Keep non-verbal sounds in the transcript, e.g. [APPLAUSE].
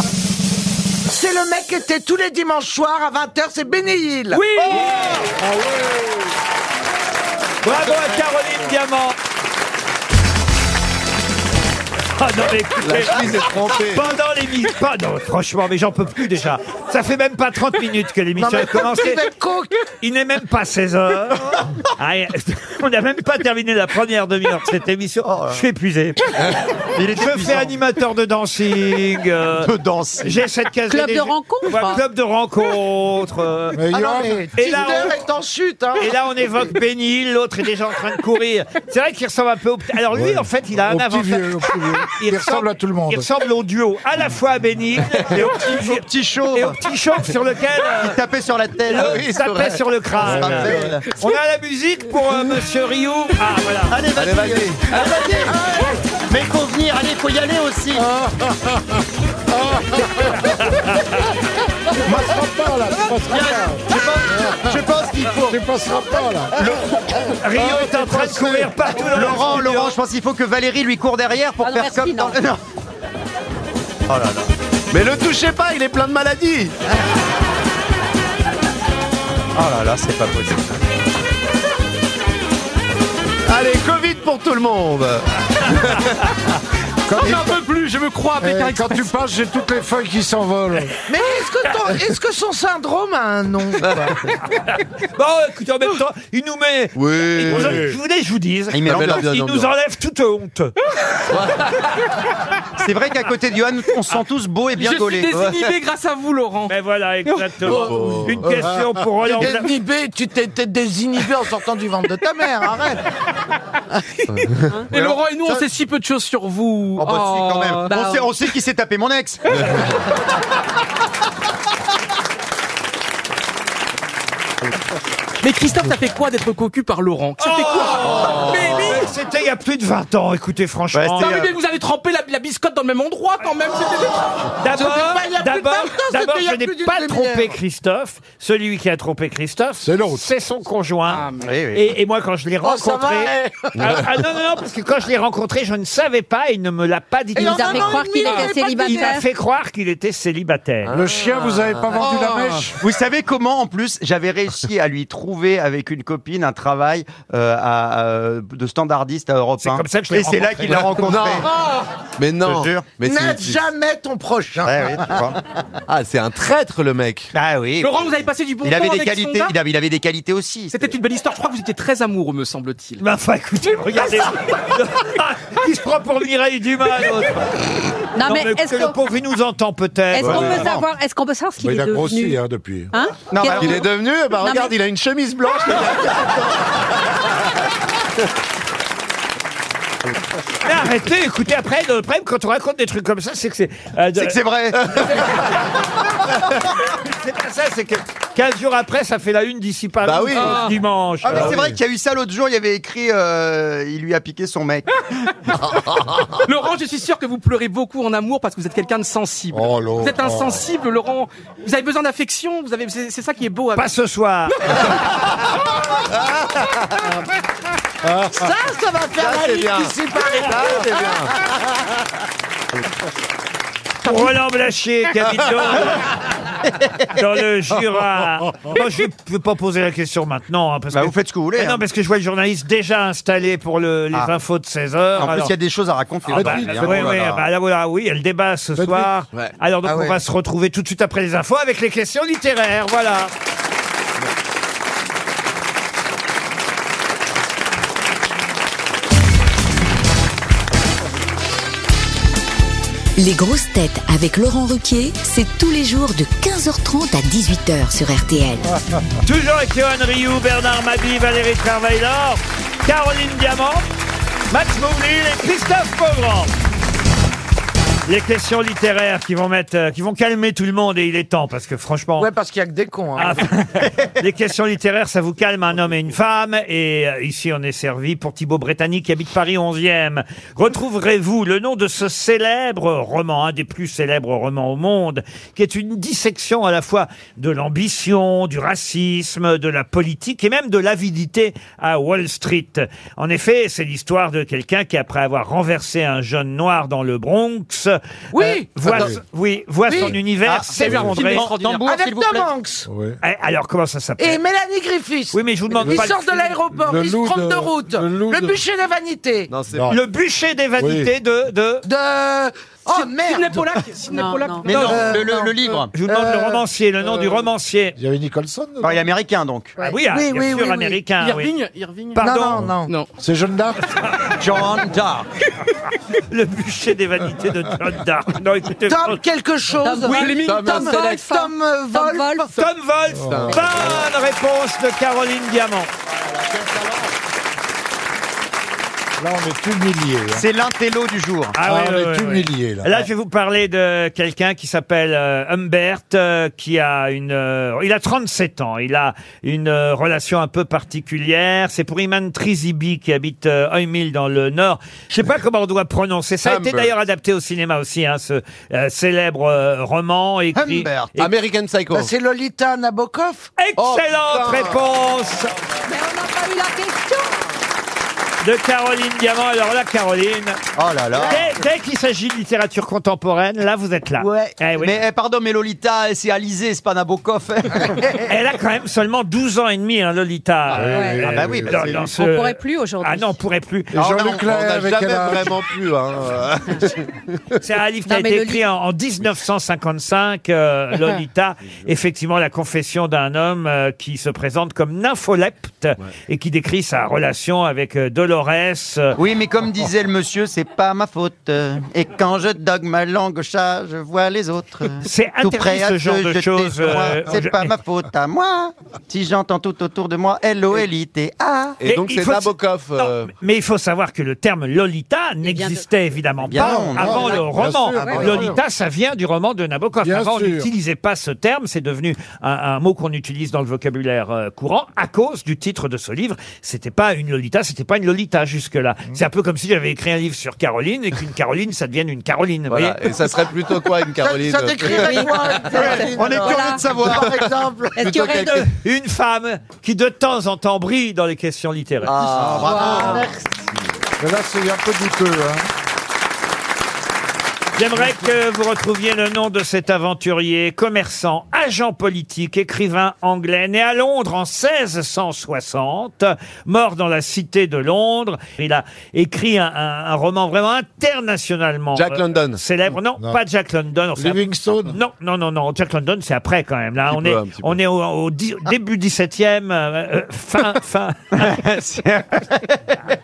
C'est le mec qui était tous les dimanches soirs à 20h, c'est Benny Hill. Oh. Oui Ah Bravo à Caroline Diamant Ah non mais écoutez, Il s'est trompé. pendant l'émission... pas- non, franchement, mais j'en peux plus déjà. Ça fait même pas 30 minutes que Non, l'émission mais a comme commencé. tu es con, Il n'est même pas 16 heures. Ah, et- [LAUGHS] on n'a même pas terminé la première demi-heure de cette émission. Je suis épuisé. je fais animateur de dancing. euh, De danse. J'ai cette case Club de rencontre, Ouais, hein. Club de rencontre. euh, Mais Ah non, Johan, mais Et là, Tinder est en chute. Hein. Et là, on évoque Benny Hill, l'autre est déjà en train de courir. C'est vrai qu'il ressemble un peu au petit- Alors lui, en fait, il a un au petit avantage. vieux, [LAUGHS] au petit vieux. Il, ressemble à tout le monde. Il ressemble au duo, à la fois à Benny Hill et au petit, vieux- Petit et au chauve. petit chauve sur lequel euh, Tapé sur la tête. Ah l'autre tapait sur le crâne. Parfait. On a la musique pour euh, Monsieur Ryu. Ah, voilà. Allez, vas-y. Allez, vas-y. Allez, vas-y. Mais faut venir, allez, faut y aller aussi. Tu passeras pas là, tu passeras Je pense, je pense qu'il faut. pas, tu passeras pas là. Ryu est en train de courir partout dans le Ah, Laurent, studio. Laurent, je pense qu'il faut que Valérie lui court derrière pour Ah non, faire merci, comme non. dans. Non. Oh Mais le touchez pas, il est plein de maladies [LAUGHS] Oh là là, c'est pas possible. Allez, Covid pour tout le monde On n'en peut plus, je me crois avec un Eh, quand tu passes, j'ai toutes les feuilles qui s'envolent. Mais est-ce que, ton- est-ce que son syndrome a un nom Bon, écoutez, en même temps, il nous met. Oui il nous en- Je voulais que je vous dise. Il met Non, mais l'ambiance. là, Il bien nous ambiance. enlève toute honte. [LAUGHS] C'est vrai qu'à côté de Johan, on se sent tous beaux et bien Je suis gaulés. désinhibé grâce à vous, Laurent. Mais Ben voilà, Oh. exactement. Une question pour Roland. Bla- Oh. Désinhibé, tu t'étais désinhibé en sortant du ventre de ta mère, arrête. Hein Et Laurent et nous, on sait si peu de choses sur vous. Oh, bah, si, quand même. Bah, on, sait, on sait qui s'est tapé mon ex. Mais Christophe, ça fait quoi d'être cocu par Laurent Ça fait quoi Mais Oh. oui c'était il y a plus de 20 ans, écoutez, Ah, franchement. Non, mais, mais vous avez trempé la, la biscotte dans le même endroit quand même. c'était- D'abord, il y a plus de 20 ans, d'abord, c'était d'abord, il y a je n'ai plus d'une pas demi-heure. trompé Christophe. Celui qui a trompé Christophe, C'est l'autre. c'est son conjoint. Ah, mais- et, et moi, quand je l'ai Oh, ça rencontré, va, eh. ah, ah, non, non, non, parce que quand je l'ai rencontré, je ne savais pas. Il ne me l'a pas dit. Il Et nous en a un fait an et croire demi, qu'il il était avait pas de Il m'a célibataire. fait croire qu'il était célibataire. Le chien, vous avez pas vendu la mèche Oh. Vous savez comment, en plus, j'avais réussi à lui trouver avec une copine un travail euh, à, euh, de standardiste à Europe C'est 1. comme ça que je l'ai Et c'est là qu'il l'a rencontré. Mais non. Je te jure. Mais Oh N'aide c'est- c'est- jamais ton prochain. Ouais, ouais, Eh tu Bah vois. Ah, c'est un traître le mec. Ah oui. Laurent, vous avez passé du bon Il temps avait des avec son qualités. gars Il avait, il avait des qualités aussi. C'était une belle histoire. Je crois que vous étiez très [LAUGHS] amoureux, me semble-t-il. Mais enfin, écoutez, regardez. [LAUGHS] Ah, il se prend pour Mireille [LAUGHS] Dumas, l'autre. Non, Non, mais mais est-ce que le qu'on pauvre, il nous entend est-ce peut-être. qu'on peut savoir, est-ce qu'on peut savoir ce qu'il Il est a grossi devenu hein, depuis. Hein Non, Quel- bah, il est devenu. eh ben, Bah, Non, regarde, mais- il a une chemise blanche. [LAUGHS] Mais arrêtez, écoutez, après, le problème, quand on raconte des trucs comme ça, c'est que c'est... euh, de- C'est que c'est vrai. [LAUGHS] C'est pas ça, c'est que 15 jours après, ça fait la une d'ici pas Bah oui. longtemps, dimanche. Ah, mais c'est vrai qu'il y a eu ça l'autre jour. Il y avait écrit. euh, il lui a piqué [LAUGHS] son mec. [LAUGHS] Laurent, je suis sûr que vous pleurez beaucoup en amour parce que vous êtes quelqu'un de sensible. Oh, Laurent. vous êtes insensible, Laurent. Vous avez besoin d'affection. Vous avez, c'est c'est ça qui est beau. Avec... Pas ce soir. Ah. Ça, ça va faire la c'est lutte bien. d'ici Paris. Ah, c'est bien. Pour Roland Blachier, qui habite dans- dans le [LAUGHS] Jura. Moi, je ne peux pas poser la question maintenant. hein, parce Bah, que... vous faites ce que vous voulez. Mais non, hein. parce que je vois le journaliste déjà installé pour le- les Ah. infos de 16 heures. En plus, il y a des choses à raconter. Ah bah, aujourd'hui, oui, hein. Oh là oui, là. bah, là, voilà, oui, il y a le débat ce Faites soir. vite. Ouais. Alors donc Ah on ouais. va se retrouver tout de suite après les infos avec les questions littéraires, voilà. Les grosses têtes avec Laurent Ruquier, c'est tous les jours de 15h30 à 18h sur RTL. Toujours avec Johan Rioux, Bernard Mabi, Valérie Trierweiler, Caroline Diamant, [LAUGHS] Max Moublil et Christophe Beaugrand. Les questions littéraires qui vont mettre, euh, qui vont calmer tout le monde et il est temps parce que franchement. Ouais, parce qu'il y a que des cons. hein. Ah, [LAUGHS] les questions littéraires, ça vous calme un homme et une femme. Et euh, ici, on est servi pour Thibaut Brettani qui habite Paris 11e. Retrouverez-vous le nom de ce célèbre roman, un des plus célèbres romans au monde, qui est une dissection à la fois de l'ambition, du racisme, de la politique et même de l'avidité à Wall Street. En effet, c'est l'histoire de quelqu'un qui, après avoir renversé un jeune noir dans le Bronx, euh, Oui. voit, Attends. oui, voit Oui. Ah, son univers C'est un film s'effondrer. extraordinaire. Avec Tom Hanks Ouais. Eh, Alors, comment ça s'appelle [LAUGHS] et Mélanie Griffiths. oui, mais je vous demande Ils pas. sortent le, de l'aéroport, Le ils se loup trompent de- de route. le loup Le de- bûcher des vanités. Non, c'est Non. le bûcher des vanités de, de. De. Oh Sidney merde Pollack. Sidney Non, Pollack. non. Mais Non, non, euh, le, le- le livre. Je vous demande le romancier, le nom du romancier. Il y avait Nicholson dedans. Alors, il est américain donc. Ah oui, ah, hein, Oui, bien oui, sûr, oui, oui. américain. oui. Irving. Irving. Pardon, Non, non, non. Non. C'est jeune là John Dark. [LAUGHS] le bûcher des vanités de John Dark. Non, écoutez, Tom quelque chose. hein? Tom Wolfe. Tom, Tom Wolfe. Wolfe. Tom euh, Tom Wolfe. Wolf. Tom Wolf. Bonne réponse de Caroline Diamant. Là, on est humilié. hein. C'est l'intello du jour. Ah, oui, on oui, est oui, oui. humilié là. Là, je vais vous parler de quelqu'un qui s'appelle euh, Humbert, euh, qui a une, euh, il a 37 ans. Il a une euh, relation un peu particulière. C'est pour Iman Trizibi qui habite euh, Heumil dans le Nord. Je sais [LAUGHS] pas comment on doit prononcer. Ça a été Humbert. d'ailleurs adapté au cinéma aussi, hein, ce euh, célèbre euh, roman écrit. Humbert. Oh, Et- American Psycho. Bah, C'est Lolita Nabokov. Oh, Excellente réponse Mais on n'a pas eu la question. de Caroline Diamant. Alors là, Caroline, Oh là là. [LAUGHS] dès, dès qu'il s'agit de littérature contemporaine, là, vous êtes là. Ouais. Eh oui. Mais eh, pardon, mais Lolita, c'est Alizé, c'est [LAUGHS] pas Nabokov. Elle a quand même seulement 12 ans et demi, hein, Lolita. ouais. Ah bah oui, bah Dans- c'est- dans ce- On pourrait plus aujourd'hui. Ah non, on pourrait plus. Et Jean-Luc on Lahaye n'a avec jamais quel âge vraiment pu. Hein. euh. [LAUGHS] C'est un livre qui a Non, mais été le écrit en, en 1955, [LAUGHS] euh, Lolita. Effectivement, la confession d'un homme euh, qui se présente comme nympholepte et qui décrit sa relation avec euh, Dolores. euh, Oui, mais comme disait le monsieur, c'est pas ma faute. euh, Et quand je dogue ma langue au chat, je vois les autres. [LAUGHS] C'est Tout interdit prêt à ce genre se de jeter choses. sur moi. euh, c'est je- pas ma faute à moi. Si j'entends tout autour de moi, Ah. L-O-L-I-T-A. Et, Mais donc, il c'est faut- Nabokov. Non, euh, mais- mais il faut savoir que le terme Lolita n'existait Eh évidemment Bien pas non, non, avant non, le bien roman. sûr, bien Lolita, ça vient du roman de Nabokov. Bien avant, on sûr. n'utilisait pas ce terme. C'est devenu un, un mot qu'on utilise dans le vocabulaire euh, courant à cause du titre de ce livre. C'était pas une Lolita, c'était pas une insolite hein, jusque-là. Mmh. C'est un peu comme si j'avais écrit un livre sur Caroline et qu'une Caroline, ça devienne une Caroline. vous Voilà. voyez Et ça serait plutôt quoi, une Caroline Ça décrirait quoi une Caroline, On est alors curieux de savoir. Par exemple, Est-ce qu'il y aurait Plutôt de... une femme qui de temps en temps brille dans les questions littéraires. Ah, bravo. Mais là, c'est un peu douteux. Hein. J'aimerais que vous retrouviez le nom de cet aventurier, commerçant, agent politique, écrivain anglais, né à Londres en 1660, mort dans la cité de Londres. Il a écrit un, un- un roman vraiment internationalement Jack euh, London. célèbre. Non, Non. pas Jack London. c'est un- Livingstone Non, non, non, non. Jack London, c'est après quand même. Là, Un on petit est, peu, un petit peu. on est au, au dix- début 17e, euh, euh, [LAUGHS] fin, fin.